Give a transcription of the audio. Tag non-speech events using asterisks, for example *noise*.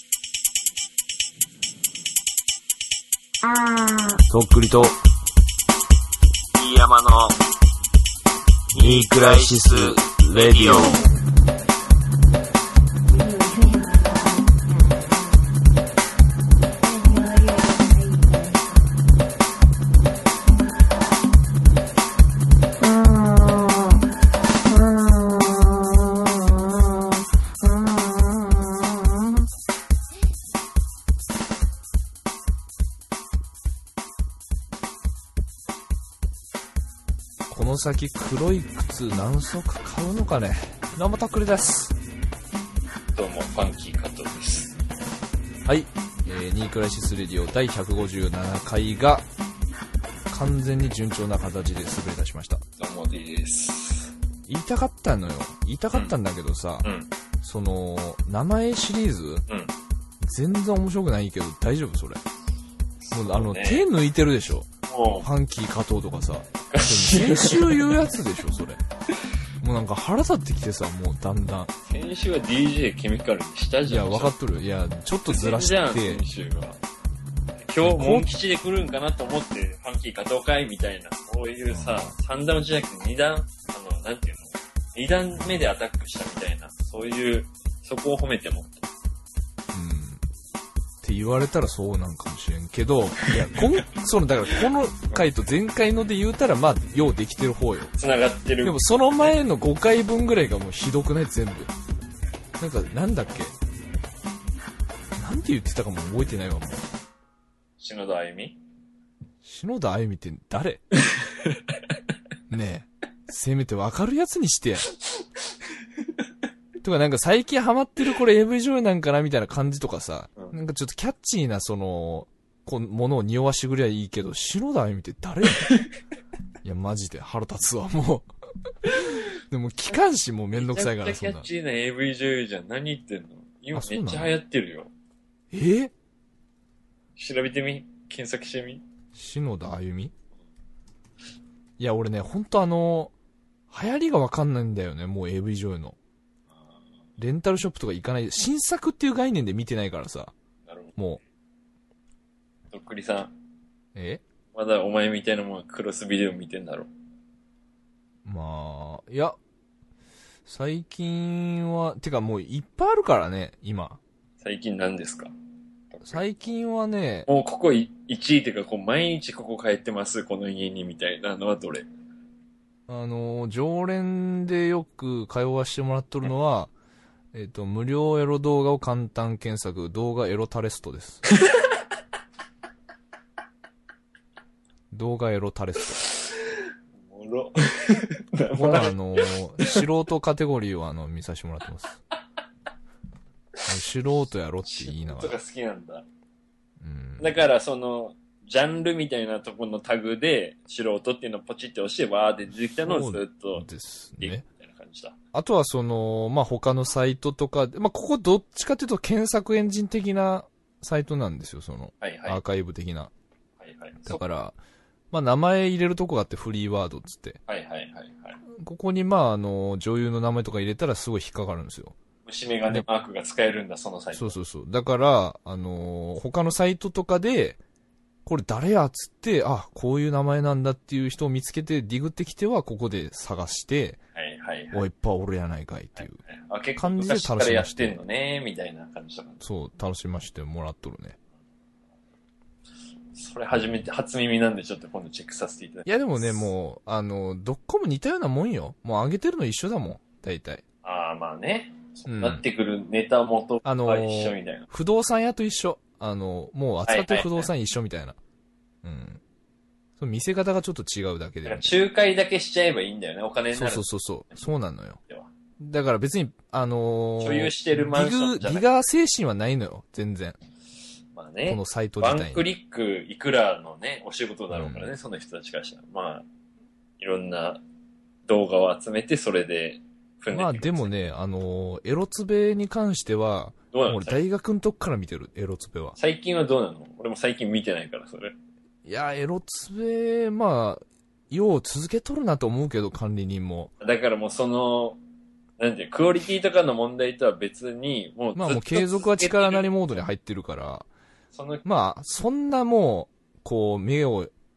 ー。あー。とっくりと、飯山のニークライシス・レディオ。この先黒い靴何足買うのかねどうもとっくりです。どうも、ファンキー加藤です。はい、えー、ニークライシス・レディオ第157回が、完全に順調な形で滑り出しました。どうも、D です。言いたかったのよ。言いたかったんだけどさ、うん、その、名前シリーズ、うん。全然面白くないけど大丈夫それ。もうあの、ね手抜いてるでしょ。もファンキー加藤とかさ。先週言うやつでしょ、それ。もうなんか腹立ってきてさ、もうだんだん。う、先週は DJ ケミカルにしたいじゃや、ん。分かっとる。いや、ちょっとずらしじゃん、て先、週は。今日、モン吉で来るんかなと思って、ファンキー加藤かいみたいな、こういうさ、三段落ちじゃなくて二段、あの、なんていうの二段目でアタックしたみたいな、そういう、そこを褒めてうも。ん。って言われたらそうなんかもしれんけど、いや、今、 *laughs* その、だからこの回と前回ので言うたら、まあ、ようできてる方よ。繋がってる。でもその前の5回分ぐらいがもうひどくない全部。なんか、なんだっけ。なんて言ってたかも覚えてないわ、もう。篠田あゆみ篠田あゆみって誰 *laughs* ねえ、せめてわかるやつにしてや。とかなんか最近ハマってるこれ AV 女優なんかなみたいな感じとかさ、うんなんかちょっとキャッチーなその、こう、ものを匂わしてくりゃいいけど、篠田あゆみって *laughs* 誰いや、マジで腹立つわ、もう。でも、機関士もめんどくさいかめら、ちそゃんくちゃキャなッ。チーな AV 女優じゃん。何言ってんの今あそうめなっのちゃ流行ってるよ。えー調べてみ検索してみ篠田あゆみいや、俺ね、ほんとあの、流行りがわかんないんだよね、もう AV 上優の。レンタルショップとか行かない。新作っていう概念で見てないからさ、なるほど。もとっくりさん。う。えまだお前みたいなもんはクロスビデオ見てんだろ。まあ、いや、最近は、てかもういっぱいあるからね、今。最近何ですか最近はね、もうここ1位っていうか、こう毎日ここ帰ってます、この家にみたいなのはどれあの、常連でよく通わしてもらっとるのは、えっ、と、無料エロ動画を簡単検索、動画エロタレストです。動画エロタレスおもろ。ト。これはあの、素人カテゴリーをあの、見させてもらってます。素人やろって言いなが。とから好きなんだ。うん。だからその、ジャンルみたいなとこのタグで、素人っていうのをポチって押して、わーって出てきたのをずっと、ですで、みね。たいな感じだ。あとはその、まあ、他のサイトとかで、まあ、ここどっちかというと検索エンジン的なサイトなんですよ、その、はいはい。アーはカイブ的な。いはい。だから、まあ、名前入れるとこがあってフリーワードっつって。はいはいはいはい。ここに、まあ、あの、女優の名前とか入れたらすごい引っかかるんですよ。虫眼鏡マークが使えるんだ、その際。そうそうそう。だから、あのー他のサイトとかで、これ誰やっつって、あ、こういう名前なんだっていう人を見つけて、ディグってきては、ここで探して、はいはいはい。おい、いっぱいおるやないかいっていう。あ、結構感じで昔から楽しやまっせててんのね、みたいな感じだから。そう、楽しませてもらっとるね。それ初めて、初耳なんでちょっと今度チェックさせていただきいや、でもね、もう、あの、どっこも似たようなもんよ。もう上げてるの一緒だもん。大体。ああ、まあね。そううんなってくるネタ元あのがー一緒みたいな。不動産屋と一緒。あの、もう扱ってる不動産一緒みたいな。うん。その見せ方がちょっと違うだけだでから。仲介だけしちゃえばいいんだよね、お金にそなうる。そうそうそう。そうなのよでは。だから別に、あのー、所有してるマンションじデゃィグ、デないィガー精神はないのよ。全然。まあこねの。サイトワ自体ンに。クリックいくらのね、お仕事だろうからね、うその人たちからしたら。まあ、いろんな動画を集めて、それで、組んでまあいくでもね、あのー、エロツベに関しては、どうなもう俺の大学のとこから見てる、エロツベは。最近はどうなの俺も最近見てないから、それ。いや、エロツベ、まあ、よう続けとるなと思うけど、管理人も。だからもうその、なんていう、クオリティとかの問題とは別に、もうずっとまあもう継続は力なりモードに入ってるから、その、まあ、そんなもう、こう、目を